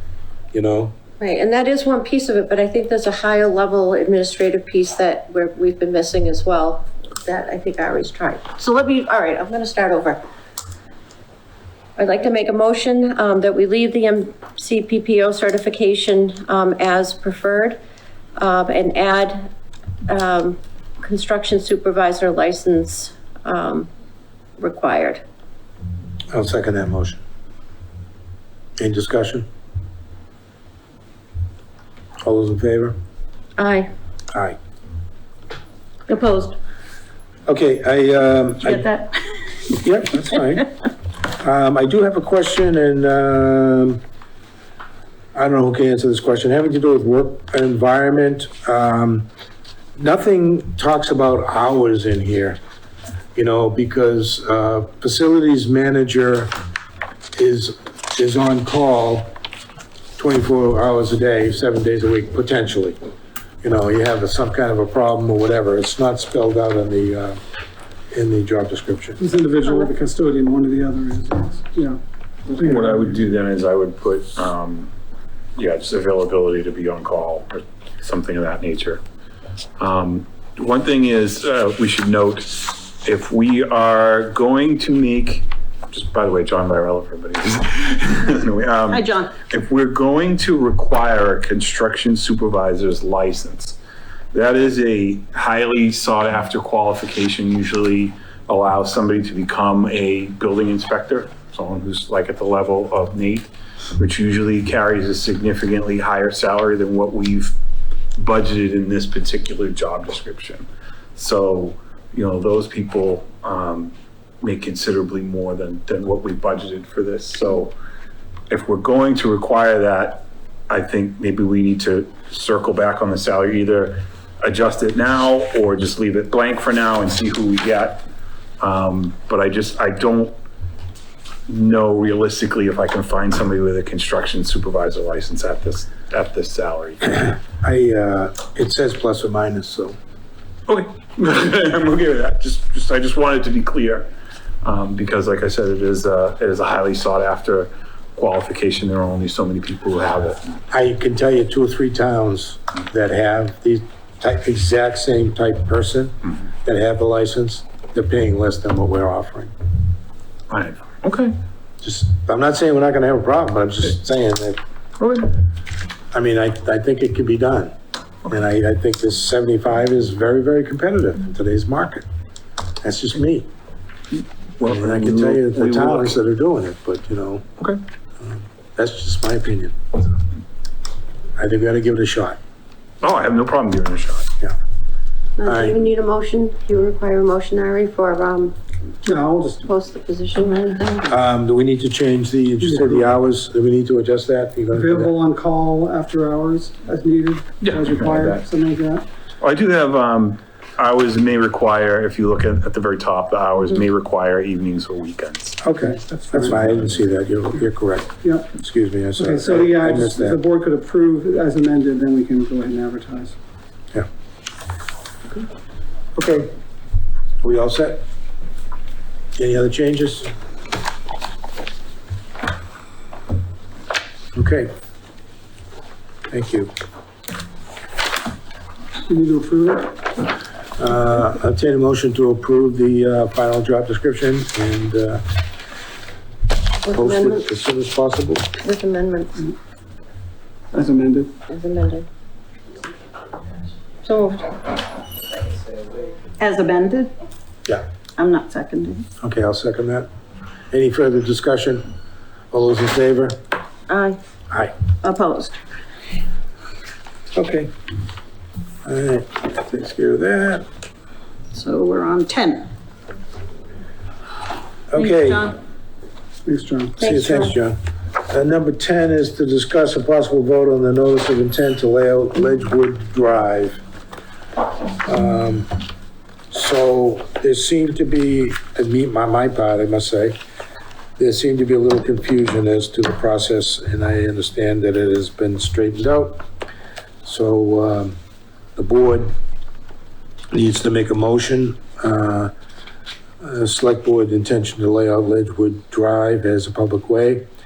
you know? Right, and that is one piece of it, but I think there's a higher level administrative piece that we're, we've been missing as well, that I think Ari's trying. So let me, all right, I'm gonna start over. I'd like to make a motion, um, that we leave the MCPPO certification, um, as preferred, um, and add, um, construction supervisor license, um, required. I'll second that motion. Any discussion? All those in favor? Aye. Aye. Opposed? Okay, I, um, I Get that? Yep, that's fine. Um, I do have a question and, um, I don't know who can answer this question, having to do with work environment. Um, nothing talks about hours in here, you know, because, uh, facilities manager is, is on call twenty-four hours a day, seven days a week, potentially. You know, you have some kind of a problem or whatever, it's not spelled out in the, uh, in the job description. It's individual, the custodian, one or the other is, yeah. What I would do then is I would put, um, yeah, just availability to be on call or something of that nature. Um, one thing is, uh, we should note, if we are going to make, just by the way, John Varela for everybody. Hi, John. um, If we're going to require a construction supervisor's license, that is a highly sought after qualification, usually allows somebody to become a building inspector, someone who's like at the level of Nate, which usually carries a significantly higher salary than what we've budgeted in this particular job description. So, you know, those people um, make considerably more than, than what we budgeted for this. So if we're going to require that, I think maybe we need to circle back on the salary, either adjust it now or just leave it blank for now and see who we get. Um, But I just, I don't know realistically if I can find somebody with a construction supervisor license at this, at this salary. I, uh, it says plus or minus, so. Okay, I'm okay with that. Just, just, I just wanted to be clear, um, because like I said, it is, uh, it is a highly sought after qualification. There are only so many people who have it. I can tell you two or three towns that have the type, exact same type person that have the license, they're paying less than what we're offering. Right, okay, Just, I'm not saying we're not gonna have a problem, but I'm just saying that, okay. I mean, I, I think it can be done. And I, I think this 75 is very, very competitive in today's market. That's just me. Well, And I can tell you the towns that are doing it, but, you know, Okay, that's just my opinion. I think we gotta give it a shot, oh, I have no problem giving it a shot. yeah. Now, Um, do Aye. you need a motion? Do you require a motion, Ari, for, um, No, I'll just, post the position or anything? Um, do we need to change the, you said the hours, do we need to adjust that? You're gonna do that? available on call after hours as needed, Yeah, as something like required, that. something like that. I do have, um, hours may require, if you look at, at the very top, the hours may require evenings or weekends. Okay, That's that's fine, I didn't see that, you're, you're correct, Yeah, excuse me, I saw. okay, so yeah, I if missed the that. board could approve as amended, then we can go ahead and advertise. Okay, we all set? Any other changes? Okay. Thank you. You need to approve it? Uh, I'll take a motion to approve the, uh, final job description and, uh, With post it amendment, as soon as possible. with amendment, As amended. as amended. So moved. As amended? Yeah. I'm not seconding. Okay, I'll second that. Any further discussion? All those in favor? Aye. Aye. Opposed? Okay. All right, takes care of that. So we're on 10. Okay. John? Thanks, John. See you, thanks, John. Uh, number 10 is to discuss a possible vote on the notice of intent to lay out Ledgewood Drive. Um, So there seemed to be, to meet my, my part, I must say, there seemed to be a little confusion as to the process, and I understand that it has been straightened out. So, um, the board needs to make a motion, uh, uh, Select Board intention to lay out Ledgewood Drive as a public way.